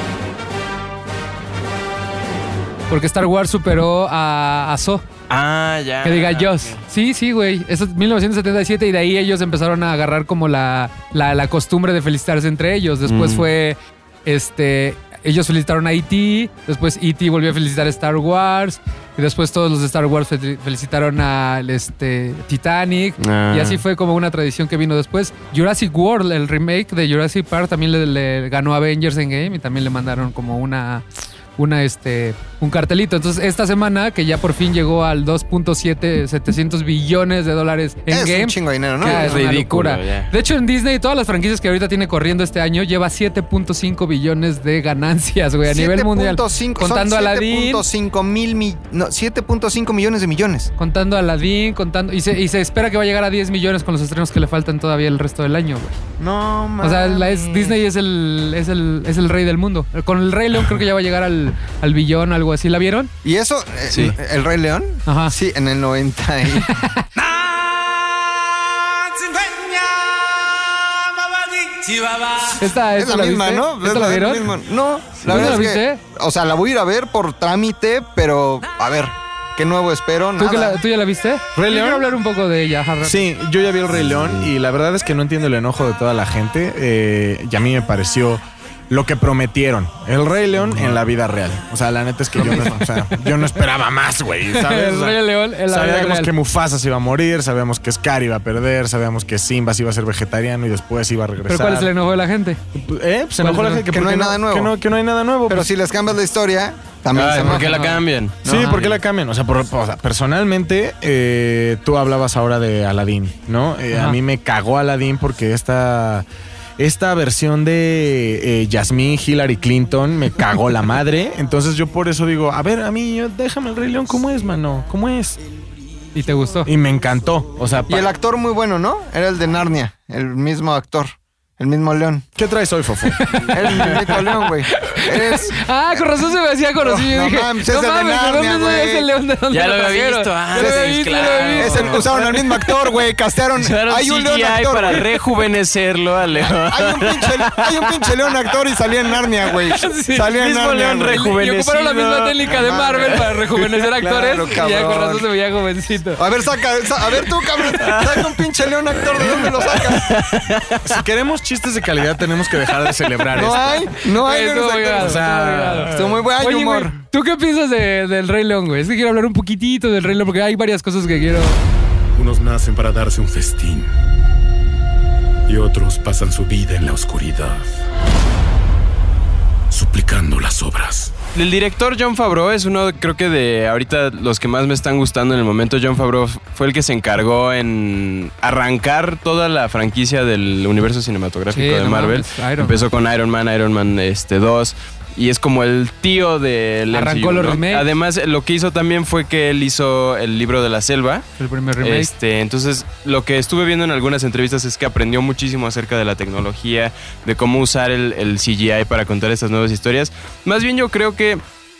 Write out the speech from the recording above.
Porque Star Wars superó a, a Saw, Ah, ya. que diga Joss. Sí, sí, güey. Eso es 1977 y de ahí ellos empezaron a agarrar como la, la, la costumbre de felicitarse entre ellos. Después Mm. fue, este, ellos felicitaron a E.T., después E.T. volvió a felicitar a Star Wars, y después todos los de Star Wars fel- felicitaron al este, Titanic. Ah. Y así fue como una tradición que vino después. Jurassic World, el remake de Jurassic Park, también le, le ganó Avengers Endgame y también le mandaron como una, una este, un cartelito. Entonces, esta semana, que ya por fin llegó al 2.700 billones de dólares es Endgame. un chingo de dinero, ¿no? que Qué es una ridículo, locura. ya. De hecho, en Disney, todas las franquicias que ahorita tiene corriendo este año, lleva 7.5 billones de ganancias, güey, a nivel mundial. 7.5, son Contando a Aladdin. 7.5 mil mi- no, 7.5 millones de millones. Contando a Aladdin, contando. Y se, y se espera que va a llegar a 10 millones con los estrenos que le faltan todavía el resto del año, güey. No O mames. sea, la- es- Disney es el, es, el, es el rey del mundo. Con el Rey León creo que ya va a llegar al, al billón, algo así. ¿La vieron? Y eso, eh, Sí. el Rey León. Ajá. Sí, en el 90. y- Esta, es esta la, misma, viste? ¿no? ¿Esta Es la la vieron? misma. No, ¿No la verdad la es que- viste? o sea, la voy a ir a ver por trámite, pero a ver, ¿qué nuevo espero? ¿Tú, que Nada. la- tú ya la viste? Rey Yo León. Quiero hablar un poco de ella. ajá, rápido. Sí, yo ya vi el Rey León y la verdad es que no entiendo el enojo de toda la gente. eh, y a mí me pareció lo que prometieron. El Rey León en la vida real. O sea, la neta es que yo no, o sea, yo no esperaba más, güey. ¿sabes? El O sea, Rey León en la vida Sabíamos real. que Mufasa se iba a morir, sabíamos que Scar iba a perder, sabíamos que Simba se iba a ser vegetariano y después iba a regresar. ¿Pero cuál es el enojo de la gente? Eh, pues se ¿Cuál enojó la es el- gente que, que no porque hay nada nuevo? Que no, que no hay nada nuevo. Pero pues. si les cambias la historia, también Ay, se ¿por enoja. qué la cambian? Sí, ¿por qué la cambian? O sea, por- o sea, personalmente, eh, tú hablabas ahora de Aladdin, ¿no? Eh, a Ajá. mí me cagó Aladdin porque esta, esta versión de eh, Yasmín, Hillary Clinton, me cagó la madre. Entonces yo por eso digo, a ver, a mí, yo- déjame el Rey León, ¿cómo es, mano? ¿Cómo es? Y te gustó. Y me encantó. O sea, Y pa- el actor muy bueno, ¿no? Era el de Narnia, el mismo actor, el mismo león. ¿qué traes hoy, Fofo? Era el mismo león, güey. Es... Ah, con razón se me hacía conocido. No, Yo no dije, mames, es el de ¿de Narnia, dónde güey. es el león? ¿De dónde Ya lo había trajeron? visto Ya lo antes, había visto, ya lo claro. había es visto. el- usaron al mismo actor, güey. Castearon. Usaron Hay un CGI león actor. para güey. rejuvenecerlo a León. Hay un, pinche, hay un pinche león actor y salía en Narnia, güey. Sí, salía en mismo Narnia. león güey. rejuvenecido. Y ocuparon la misma técnica de No Marvel mames. para rejuvenecer actores. Claro, y ya con cabrón. razón se veía jovencito. A ver, saca, sa- a ver tú, cabrón, saca un pinche león actor, ¿de dónde lo sacas? si queremos chistes de calidad, tenemos que dejar de celebrar No esto. hay, no hay Güey, estuvo leones muy actores. cagado, o sea, estuvo muy cagado. Estuvo muy buen hay Oye, humor. güey, ¿tú qué piensas de- del Rey León, güey? Es que quiero hablar un poquitito del Rey León porque hay varias cosas que quiero. Unos nacen para darse un festín y otros pasan su vida en la oscuridad, suplicando las obras. El director John Favreau es uno, creo que de ahorita los que más me están gustando en el momento. John Favreau f- fue el que se encargó en arrancar toda la franquicia del universo cinematográfico Sí, de no Marvel. mames, Iron Man. Empezó con Iron Man, Iron Man este, 2. Y es como el tío del Arrancó MCU, los ¿no? remakes. Además, lo que hizo también fue que él hizo el libro de la selva. El primer remake. Este, entonces, lo que estuve viendo en algunas entrevistas es que aprendió muchísimo acerca de la tecnología, de cómo usar el, el CGI para contar estas nuevas historias. Más bien yo creo que